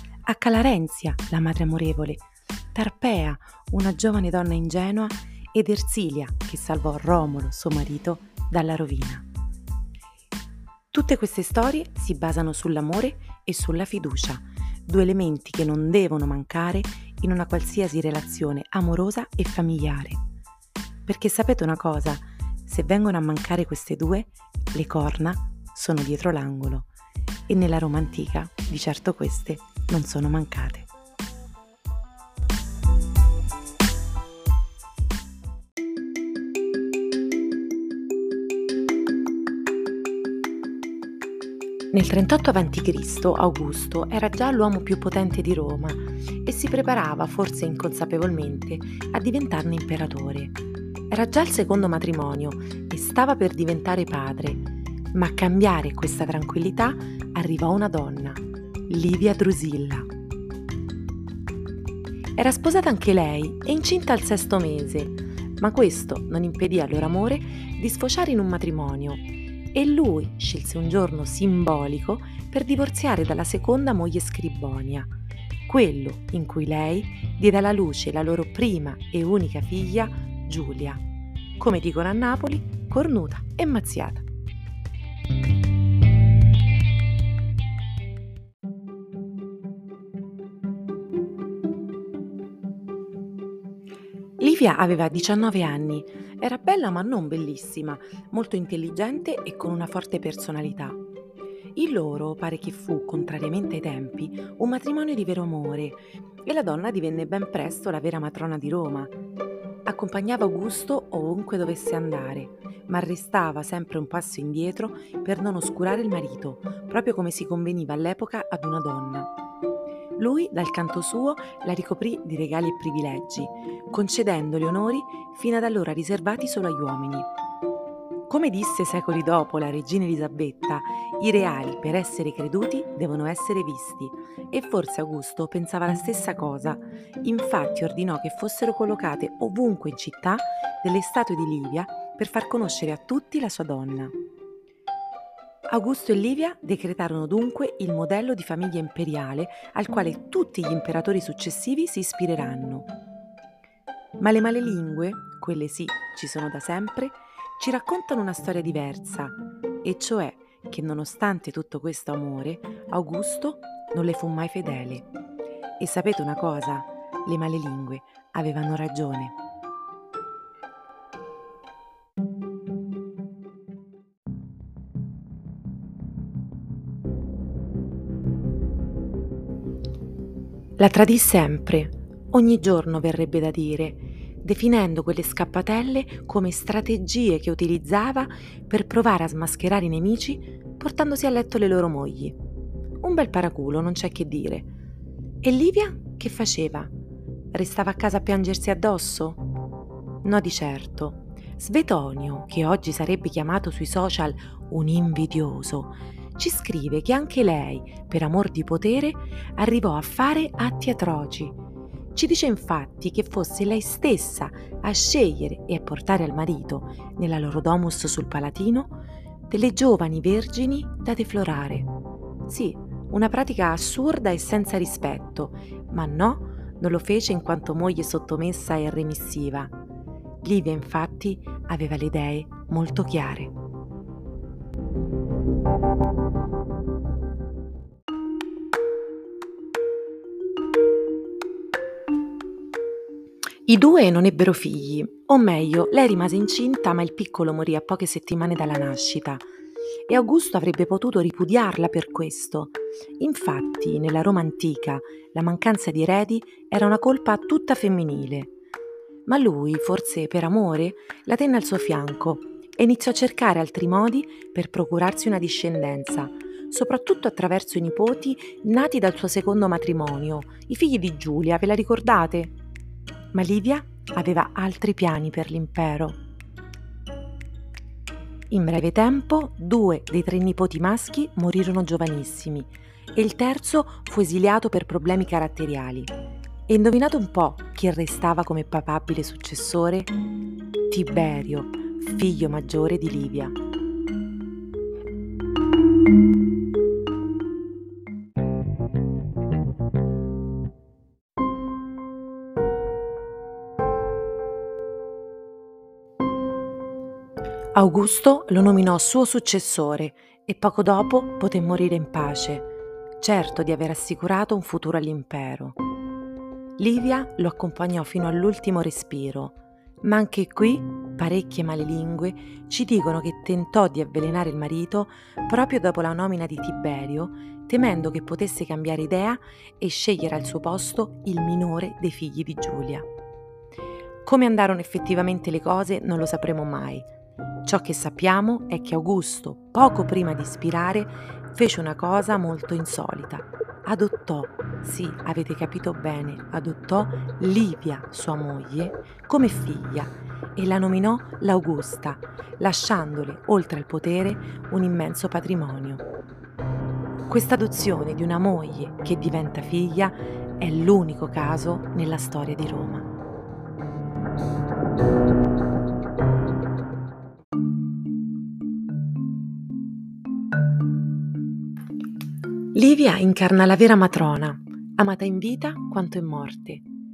a Calarenzia, la madre amorevole, Tarpea, una giovane donna ingenua, ed Ersilia, che salvò Romolo, suo marito, dalla rovina. Tutte queste storie si basano sull'amore e sulla fiducia, due elementi che non devono mancare in una qualsiasi relazione amorosa e familiare. Perché sapete una cosa, se vengono a mancare queste due, le corna sono dietro l'angolo e nella Roma antica di certo queste non sono mancate. Nel 38 a.C. Augusto era già l'uomo più potente di Roma si preparava, forse inconsapevolmente, a diventarne imperatore. Era già il secondo matrimonio e stava per diventare padre, ma a cambiare questa tranquillità arrivò una donna, Livia Drusilla. Era sposata anche lei e incinta al sesto mese, ma questo non impedì al loro amore di sfociare in un matrimonio e lui scelse un giorno simbolico per divorziare dalla seconda moglie Scribonia, quello in cui lei diede alla luce la loro prima e unica figlia, Giulia, come dicono a Napoli, cornuta e mazziata. Livia aveva 19 anni, era bella ma non bellissima, molto intelligente e con una forte personalità. Il loro pare che fu, contrariamente ai tempi, un matrimonio di vero amore e la donna divenne ben presto la vera matrona di Roma. Accompagnava Augusto ovunque dovesse andare, ma restava sempre un passo indietro per non oscurare il marito, proprio come si conveniva all'epoca ad una donna. Lui, dal canto suo, la ricoprì di regali e privilegi, concedendole onori fino ad allora riservati solo agli uomini. Come disse secoli dopo la regina Elisabetta, i reali per essere creduti devono essere visti e forse Augusto pensava la stessa cosa. Infatti ordinò che fossero collocate ovunque in città delle statue di Livia per far conoscere a tutti la sua donna. Augusto e Livia decretarono dunque il modello di famiglia imperiale al quale tutti gli imperatori successivi si ispireranno. Ma le male lingue, quelle sì, ci sono da sempre, ci raccontano una storia diversa, e cioè che nonostante tutto questo amore, Augusto non le fu mai fedele. E sapete una cosa? Le male lingue avevano ragione. La tradì sempre, ogni giorno verrebbe da dire, definendo quelle scappatelle come strategie che utilizzava per provare a smascherare i nemici portandosi a letto le loro mogli. Un bel paraculo, non c'è che dire. E Livia che faceva? Restava a casa a piangersi addosso? No di certo. Svetonio, che oggi sarebbe chiamato sui social un invidioso, ci scrive che anche lei, per amor di potere, arrivò a fare atti atroci. Ci dice infatti che fosse lei stessa a scegliere e a portare al marito, nella loro domus sul Palatino, delle giovani vergini da deflorare. Sì, una pratica assurda e senza rispetto, ma no, non lo fece in quanto moglie sottomessa e remissiva. Livia infatti aveva le idee molto chiare. I due non ebbero figli, o meglio, lei rimase incinta ma il piccolo morì a poche settimane dalla nascita e Augusto avrebbe potuto ripudiarla per questo. Infatti, nella Roma antica, la mancanza di eredi era una colpa tutta femminile. Ma lui, forse per amore, la tenne al suo fianco e iniziò a cercare altri modi per procurarsi una discendenza, soprattutto attraverso i nipoti nati dal suo secondo matrimonio, i figli di Giulia, ve la ricordate? Ma Livia aveva altri piani per l'impero. In breve tempo, due dei tre nipoti maschi morirono giovanissimi e il terzo fu esiliato per problemi caratteriali. E indovinate un po' chi restava come papabile successore? Tiberio, figlio maggiore di Livia. Augusto lo nominò suo successore e poco dopo poté morire in pace, certo di aver assicurato un futuro all'impero. Livia lo accompagnò fino all'ultimo respiro, ma anche qui parecchie malelingue ci dicono che tentò di avvelenare il marito proprio dopo la nomina di Tiberio, temendo che potesse cambiare idea e scegliere al suo posto il minore dei figli di Giulia. Come andarono effettivamente le cose non lo sapremo mai, Ciò che sappiamo è che Augusto, poco prima di spirare, fece una cosa molto insolita. Adottò, sì, avete capito bene, adottò Livia, sua moglie, come figlia e la nominò l'Augusta, lasciandole, oltre al potere, un immenso patrimonio. Questa adozione di una moglie che diventa figlia è l'unico caso nella storia di Roma. Livia incarna la vera matrona, amata in vita quanto in morte.